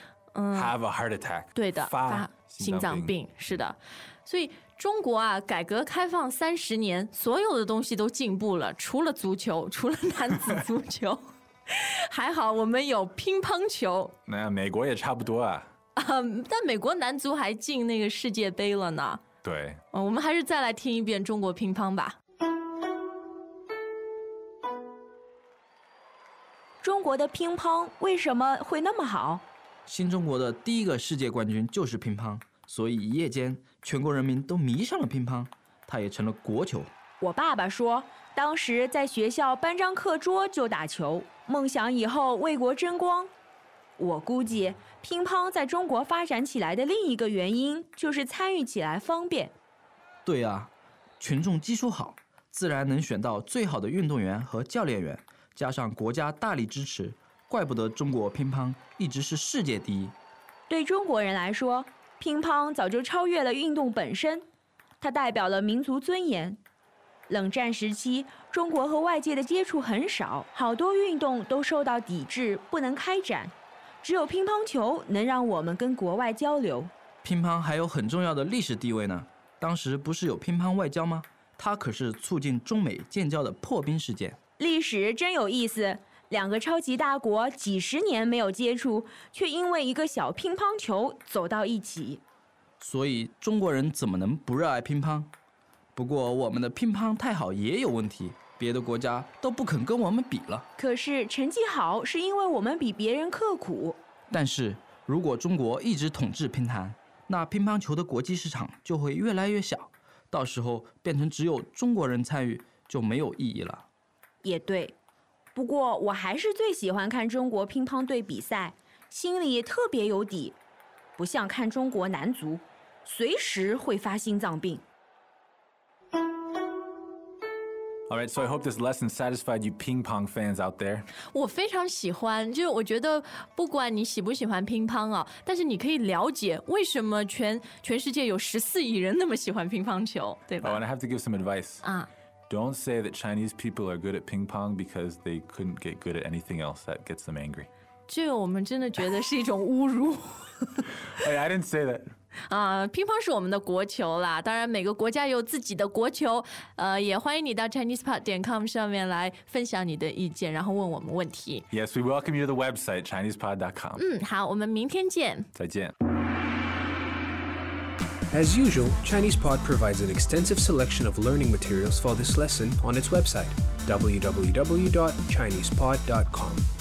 have a heart attack，对的，发心脏病。病是的。所以中国啊，改革开放三十年，所有的东西都进步了，除了足球，除了男子足球。还好我们有乒乓球，那美国也差不多啊。嗯，但美国男足还进那个世界杯了呢。对，嗯，我们还是再来听一遍中国乒乓吧。中国的乒乓为什么会那么好？新中国的第一个世界冠军就是乒乓，所以一夜间全国人民都迷上了乒乓，它也成了国球。我爸爸说，当时在学校搬张课桌就打球，梦想以后为国争光。我估计，乒乓在中国发展起来的另一个原因就是参与起来方便。对啊，群众基础好，自然能选到最好的运动员和教练员，加上国家大力支持，怪不得中国乒乓一直是世界第一。对中国人来说，乒乓早就超越了运动本身，它代表了民族尊严。冷战时期，中国和外界的接触很少，好多运动都受到抵制，不能开展。只有乒乓球能让我们跟国外交流。乒乓还有很重要的历史地位呢。当时不是有乒乓外交吗？它可是促进中美建交的破冰事件。历史真有意思，两个超级大国几十年没有接触，却因为一个小乒乓球走到一起。所以中国人怎么能不热爱乒乓？不过我们的乒乓太好也有问题，别的国家都不肯跟我们比了。可是成绩好是因为我们比别人刻苦，但是如果中国一直统治乒坛，那乒乓球的国际市场就会越来越小，到时候变成只有中国人参与就没有意义了。也对。不过我还是最喜欢看中国乒乓队比赛，心里特别有底。不像看中国男足，随时会发心脏病。 All right, so I hope this lesson satisfied you ping pong fans out there. 我非常喜欢，就是我觉得不管你喜不喜欢乒乓啊，但是你可以了解为什么全全世界有十四亿人那么喜欢乒乓球，对 Oh, 吧？ and I have to give some advice. 啊， Don't say that Chinese people are good at ping pong because they couldn't get good at anything else. That gets them angry. 这个我们真的觉得是一种侮辱 Hey, Oh, I didn't say that. 啊！乒乓是我们的国球啦，当然每个国家有自己的国球，呃，也欢迎你到 ChinesePod 点 com 上面来分享你的意见，然后问我们问题。 Yes, we welcome you to the website, ChinesePod.com. 嗯，好，我们明天见。再见. As usual, ChinesePod provides an extensive selection of learning materials for this lesson on its website, www.chinesepod.com.